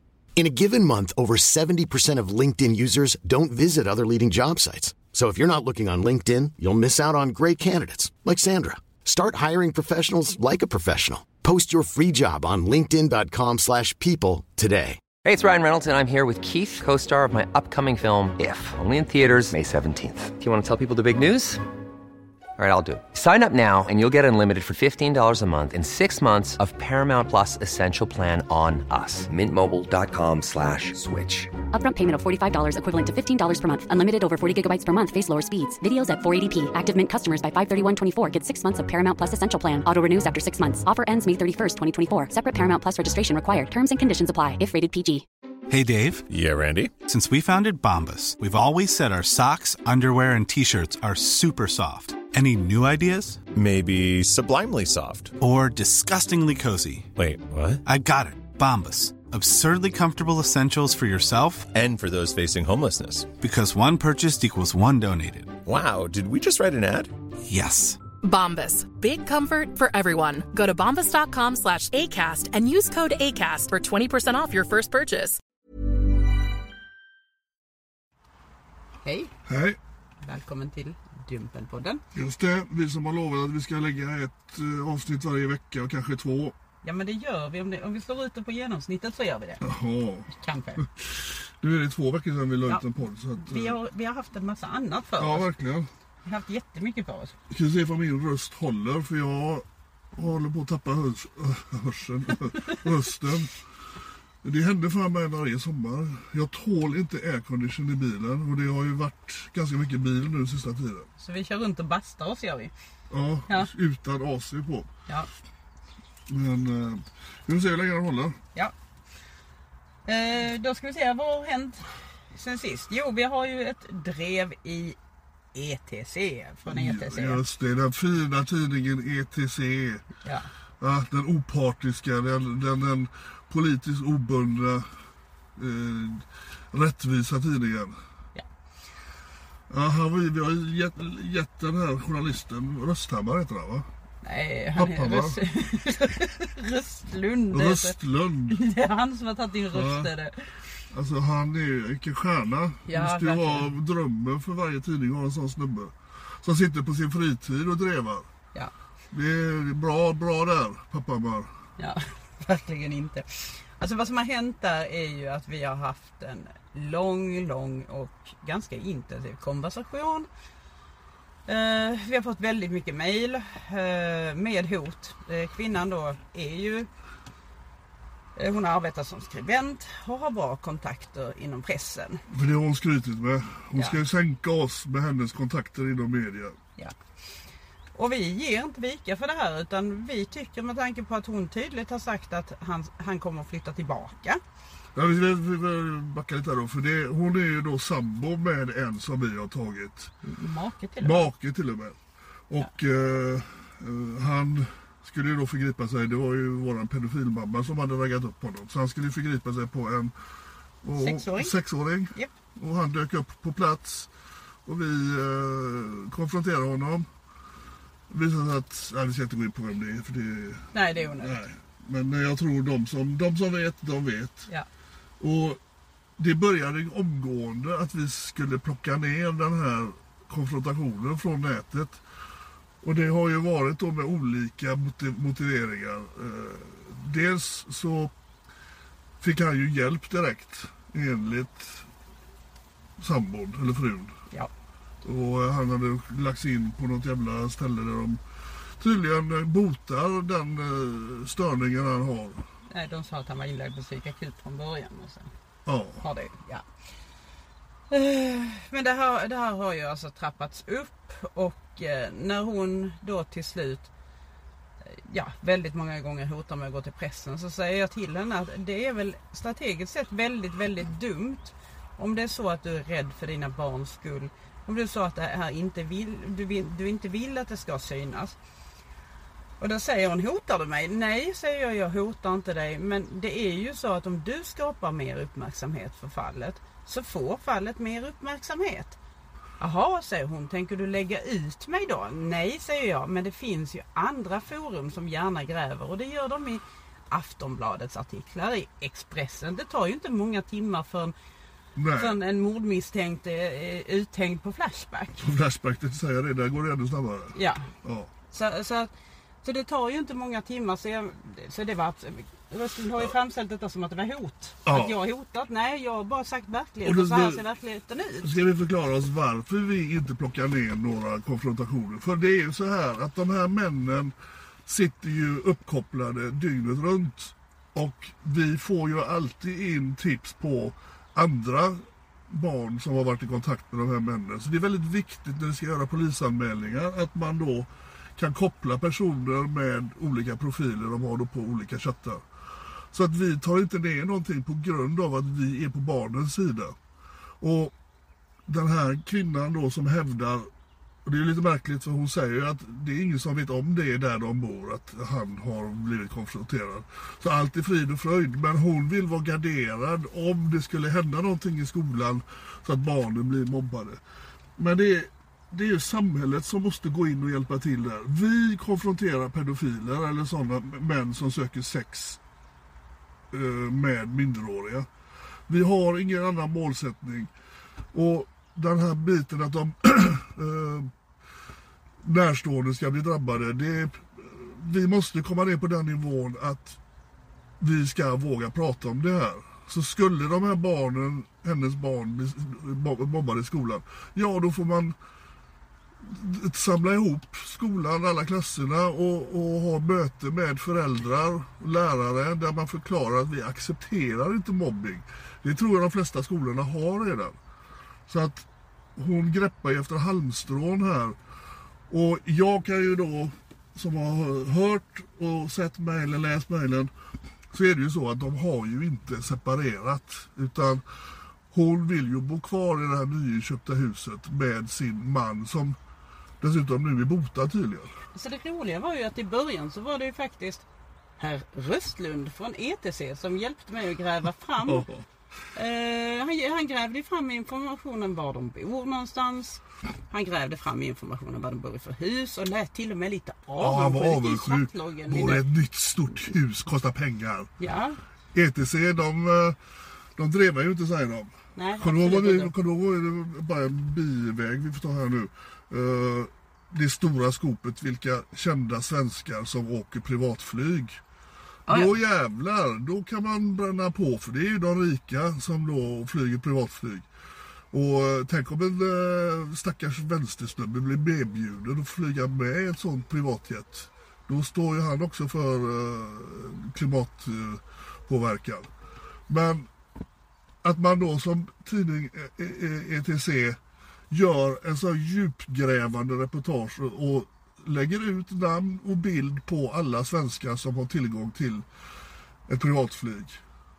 In a given month, over 70% of LinkedIn users don't visit other leading job sites. So if you're not looking on LinkedIn, you'll miss out on great candidates like Sandra. Start hiring professionals like a professional. Post your free job on linkedin.com/people today. Hey, it's Ryan Reynolds, and I'm here with Keith, co star of my upcoming film, If, only in theaters, May 17th. Do you want to tell people the big news? All right, I'll do it. Sign up now and you'll get unlimited for $15 a month in six months of Paramount Plus Essential Plan on us. Mintmobile.com slash switch. Upfront payment of $45 equivalent to $15 per month. Unlimited over 40 gigabytes per month. Face lower speeds. Videos at 480p. Active Mint customers by 531.24 get six months of Paramount Plus Essential Plan. Auto renews after six months. Offer ends May 31st, 2024. Separate Paramount Plus registration required. Terms and conditions apply if rated PG. Hey, Dave. Yeah, Randy. Since we founded Bombus, we've always said our socks, underwear, and t shirts are super soft. Any new ideas? Maybe sublimely soft. Or disgustingly cozy? Wait, what? I got it. Bombus. Absurdly comfortable essentials for yourself And for those facing homelessness. because one purchased equals one donated. Wow, did we just write an ad? Yes. Bombas. Big comfort for everyone. Go to bombas.com slash ACAST and use code ACAST for 20% off your first purchase. Hej, Hej, välkommen till Dumpenpodden. just det. Vi som har lovat att vi ska lägga ett eh, avsnitt varje vecka och kanske två. Ja men det gör vi. Om, det, om vi slår ut det på genomsnittet så gör vi det. Jaha. Kanske. Nu är det två veckor sedan vi la Ja. ut en podd. Så att, Vi eh, har, vi har haft en massa annat för ja, oss. verkligen. Vi har haft jättemycket för oss. Vi ska se om min röst håller för jag håller på att tappa hörs, hörseln, rösten. Det händer för mig varje sommar. Jag tål inte aircondition i bilen och det har ju varit ganska mycket bil nu sista tiden. Så vi kör runt och bastar oss gör vi. Ja, Ja. utan AC på. Ja. Men eh, vi får se hur länge den håller. ja. Eh, då ska vi se, vad har hänt sen sist? Jo, vi har ju ett drev i ETC. Från ETC. Just det, den fina tidningen ETC. Ja. Ja, den opartiska, den, den, den politiskt obundna, eh, rättvisa tidningen. Ja. Ja, han, vi, vi har gett, gett den här journalisten, Rösthammar heter han va? Nej, han Pappa, är? Röst... Röstlund. Röstlund. Det är han som har tagit in röster. Alltså han är ju vilken stjärna. Ja, måste ju vara drömmen för varje tidning att ha en sån snubbe. Som sitter på sin fritid och drevar. Ja. Det är bra, bra där, Papphammar. Ja, verkligen inte. Alltså vad som har hänt där är ju att vi har haft en lång, lång och ganska intensiv konversation. Eh, vi har fått väldigt mycket mail eh, med hot. Eh, kvinnan då är ju eh, hon arbetar som skribent och har bra kontakter inom pressen. För det har hon skrytit med. Hon Ja. ska sänka oss med hennes kontakter inom media. Ja. Och vi ger inte vika för det här utan vi tycker med tanke på att hon tydligt har sagt att han, han kommer att flytta tillbaka. Ja, vi, vi, vi backar lite här då. För det, hon är ju då sambo med en som vi har tagit. Make till och med. Make till och med. Och eh, eh, han skulle ju då förgripa sig. Det var ju våran pedofilmamma som hade raggat upp honom. Så han skulle ju förgripa sig på en och, Sexåring. sexåring. Japp. Och han dök upp på plats. Och vi eh, konfronterade honom. Det sig att, nej vi ska inte gå in på vem det är för det Nej det är onödigt. Nej. Men jag tror de som, de som vet, de vet. Ja. Och det började omgående att vi skulle plocka ner den här konfrontationen från nätet. Och det har ju varit då med olika motiv- motiveringar. Eh, dels så fick han ju hjälp direkt enligt sambon eller frun. Och han hade lagts in på något jävla ställe där de tydligen botar den eh, störningen han har. Nej, de sa att han var inlagd på psykakut från början. Och sen Ja. har det, ja. Eh, Men det här, det här har ju alltså trappats upp och eh, när hon då till slut eh, ja, väldigt många gånger hotar med att gå till pressen så säger jag till henne att det är väl strategiskt sett väldigt, väldigt dumt om det är så att du är rädd för dina barns skull. Om du sa att det här inte vill, du, vill, du inte vill att det ska synas. Och då säger hon, hotar du mig? Nej, säger jag, jag hotar inte dig. Men det är ju så att om du skapar mer uppmärksamhet för fallet så får fallet mer uppmärksamhet. Jaha, säger hon, tänker du lägga ut mig då? Nej, säger jag, men det finns ju andra forum som gärna gräver och det gör de i Aftonbladets artiklar, i Expressen. Det tar ju inte många timmar förrän, Nej. förrän en mordmisstänkt är uthängd på Flashback. Flashback, det säger jag det, där går det ännu snabbare. Ja, Ja. så, så, så det tar ju inte många timmar. Så, jag, så det var Rösten har ju framställt detta som att det var hot. Ja. Att jag har hotat? Nej, jag har bara sagt Och verkligheten. det- Och så här ser verkligheten ut. Ska vi förklara oss varför vi inte plockar ner några konfrontationer? För det är ju så här att de här männen sitter ju uppkopplade dygnet runt. Och vi får ju alltid in tips på andra barn som har varit i kontakt med de här männen. Så det är väldigt viktigt när vi ska göra polisanmälningar att man då kan koppla personer med olika profiler de har då på olika chattar. Så att vi tar inte ner någonting på grund av att vi är på barnens sida. Och den här kvinnan då som hävdar, och det är lite märkligt för hon säger ju att det är ingen som vet om det där de bor, att han har blivit konfronterad. Så allt är frid och fröjd, men hon vill vara garderad om det skulle hända någonting i skolan så att barnen blir mobbade. Men det är, det är ju samhället som måste gå in och hjälpa till där. Vi konfronterar pedofiler eller sådana män som söker sex eh, med minderåriga. Vi har ingen annan målsättning. Och den här biten att de eh, närstående ska bli drabbade. Det, vi måste komma ner på den nivån att vi ska våga prata om det här. Så skulle de här barnen, hennes barn, bli mobbade i skolan. Ja, då får man samla ihop skolan, alla klasserna och, och ha möte med föräldrar och lärare där man förklarar att vi accepterar inte mobbing. Det tror jag de flesta skolorna har redan. Så att hon greppar ju efter halmstrån här. Och jag kan ju då, som har hört och sett mejlen, läst mejlen, så är det ju så att de har ju inte separerat. Utan hon vill ju bo kvar i det här nyinköpta huset med sin man som dessutom nu är botad tydligen. Så det roliga var ju att i början så var det ju faktiskt herr Röstlund från ETC som hjälpte mig att gräva fram. Eh, han, han grävde fram informationen var de bor någonstans. Han grävde fram informationen vad de bor i för hus och lät till och med lite Ja, han var avundsjuk avundsjuk. Bor i ett nytt stort hus, kostar pengar. Ja, ETC, de, eh, de drevar ju inte säger de. nej Kommer du ihåg det bara en biväg vi får ta här nu. Eh, det stora skopet vilka kända svenskar som åker privatflyg. Då jävlar, då kan man bränna på för det är ju de rika som då flyger privatflyg. Och eh, tänk om en eh, stackars vänstersnubbe blir medbjuden och flyga med ett sånt privatjet. Då står ju han också för eh, klimatpåverkan. Men att man då som tidning ETC gör en så djupgrävande reportage och lägger ut namn och bild på alla svenskar som har tillgång till ett privatflyg.